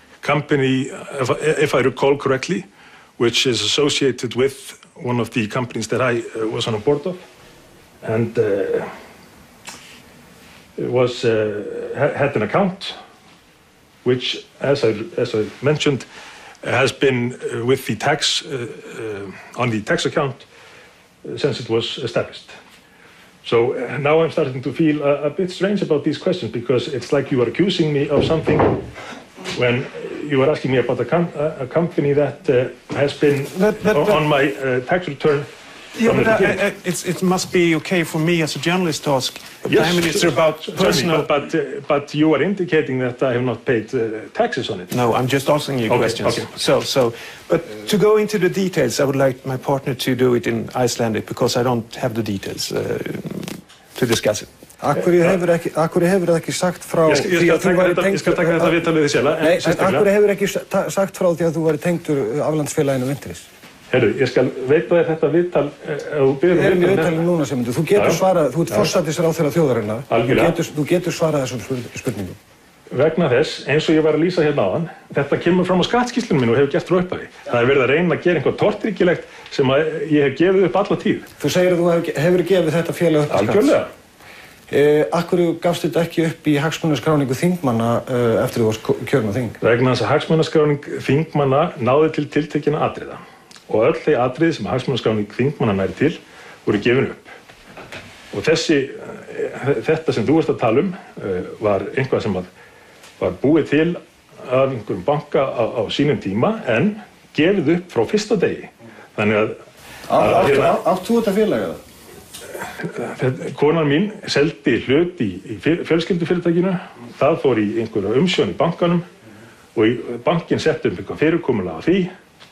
company, if, I- if I recall correctly, which is associated with one of the companies that I uh, was on a board of, and uh, it was uh, ha- had an account, which, as I as I mentioned, has been uh, with the tax uh, uh, on the tax account since it was established. So now I'm starting to feel a, a bit strange about these questions because it's like you are accusing me of something when you are asking me about a, com- a company that uh, has been o- but- on my uh, tax return Yeah, but. I, it's, it must be okay for me as a journalist to ask the Yes, Prime Minister about personal... But, but, uh, but you are indicating that I have not paid uh, taxes on it. No, I'm just asking you Okay, questions. okay. So, so, but to go into the details, I would like my partner to do it in Icelandic because I don't have the details uh, to discuss it. Akkur hefur ekki, hefur það ekki sagt frá Ég skal- ég því skal að þú væri þetta- ég skal tengdur- taka þetta viðtal við þig sjálfa, en Nei, akkur hefur ekki sa- sagt frá því að þú væri tengdur aflandsfélaginu Vintris Herru, ég skal veita þér þetta viðtal eh, þú erum í viðtalinu núna sem þú getur svarað, þú ert Já. fórsættisráð þeirra þjóðarinnar þú getur, þú getur svarað þessum spurn- spurningum Vegna þess, eins og ég var að lýsa hérna áðan, þetta kemur fram á skattskýslunum minn og hefur gert frá upphafi. Það er verið að reyna að gera einhvað tortryggilegt sem að ég hef gefið upp alla tíð. Þú segir að þú hefur, hefur gefið þetta félag upp. Algjörlega. Eh, akkur gafst þetta ekki upp í hagsmunaskráningu þingmanna uh, eftir þú varst kjörn á þing? Vegna þess að hagsmunaskráning þingmanna náði til tiltekina atriða og öll þeir atrið sem hagsmunaskráning þingmanna næri til voru gefin upp. Og þessi, eh, þetta sem þú ert að tala um eh, var einhvað sem var búið til af einhverjum banka á, á sínum tíma en gefið upp frá fyrsta degi. Þannig að, að Átt þú þetta félag eða? Þetta- Konan mín seldi hlut í, í fyr- fjölskyldufyrirtækinu, það fór í einhverja umsjón í bankanum og bankin setti um eitthvað fyrirkomulega af því